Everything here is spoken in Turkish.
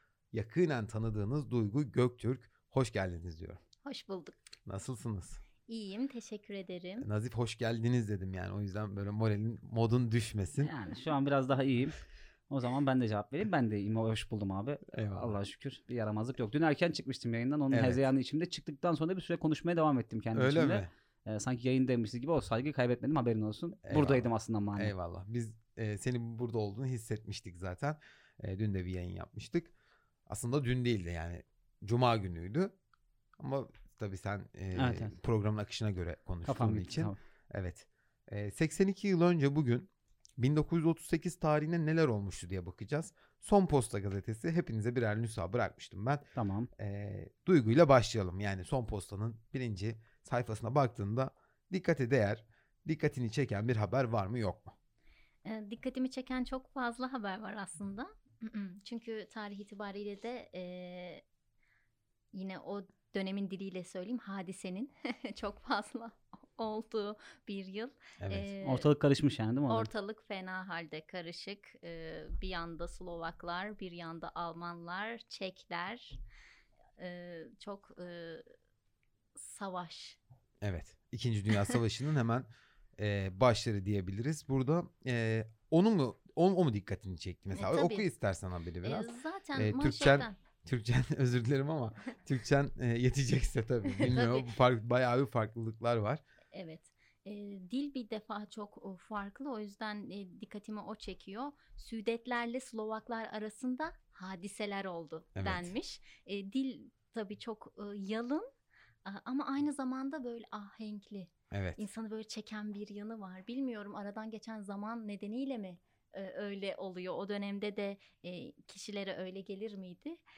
yakinen tanıdığınız Duygu Göktürk. Hoş geldiniz diyor. Hoş bulduk. Nasılsınız? İyiyim, teşekkür ederim. Nazif hoş geldiniz dedim yani. O yüzden böyle moralin modun düşmesin. Yani şu an biraz daha iyiyim. O zaman ben de cevap vereyim. Ben de iyiyim. Hoş buldum abi. Eyvallah. Allah'a şükür bir yaramazlık yok. Dün erken çıkmıştım yayından. Onun Evet. hezeyanı içimde. Çıktıktan sonra da bir süre konuşmaya devam ettim kendi Öyle içimde. mi? Ee, sanki yayın demişiz gibi o saygıyı kaybetmedim haberin olsun. Eyvallah. Buradaydım aslında mani. Eyvallah. Biz e, senin burada olduğunu hissetmiştik zaten. E, dün de bir yayın yapmıştık. Aslında dün değildi yani. Cuma günüydü. Ama tabii sen e, Evet, evet. programın akışına göre konuştuğun Kafam gitti. için. Tamam. Evet. E, 82 yıl önce bugün 1938 tarihinde neler olmuştu diye bakacağız. Son Posta gazetesi hepinize birer nüsha bırakmıştım ben. Tamam. E, duyguyla başlayalım. Yani Son Posta'nın birinci sayfasına baktığında dikkate değer, dikkatini çeken bir haber var mı yok mu? Ee, dikkatimi çeken çok fazla haber var aslında. Çünkü tarih itibariyle de e, yine o dönemin diliyle söyleyeyim hadisenin çok fazla olduğu bir yıl. Evet. Ee, Ortalık karışmış yani değil mi? Orada? Ortalık fena halde karışık. Ee, bir yanda Slovaklar, bir yanda Almanlar, Çekler. Ee, çok e, savaş Evet. İkinci Dünya Savaşı'nın hemen e, başları diyebiliriz. Burada e, onu mu o, o mu dikkatini çekti mesela? E, tabii. Oku istersen haberi Ee, biraz. zaten Ee, Türkçen- manşetten. Türkçen özür dilerim ama Türkçen e, yetecekse tabii. Bilmiyorum. Fark, bayağı bir farklılıklar var. Evet. E, dil bir defa çok e, farklı o yüzden e, dikkatimi o çekiyor. Südetlerle Slovaklar arasında hadiseler oldu Evet. denmiş. E, dil tabii çok e, yalın a- ama aynı zamanda böyle ahenkli. Evet. İnsanı böyle çeken bir yanı var. Bilmiyorum aradan geçen zaman nedeniyle mi e, öyle oluyor? O dönemde de e, kişilere öyle gelir miydi?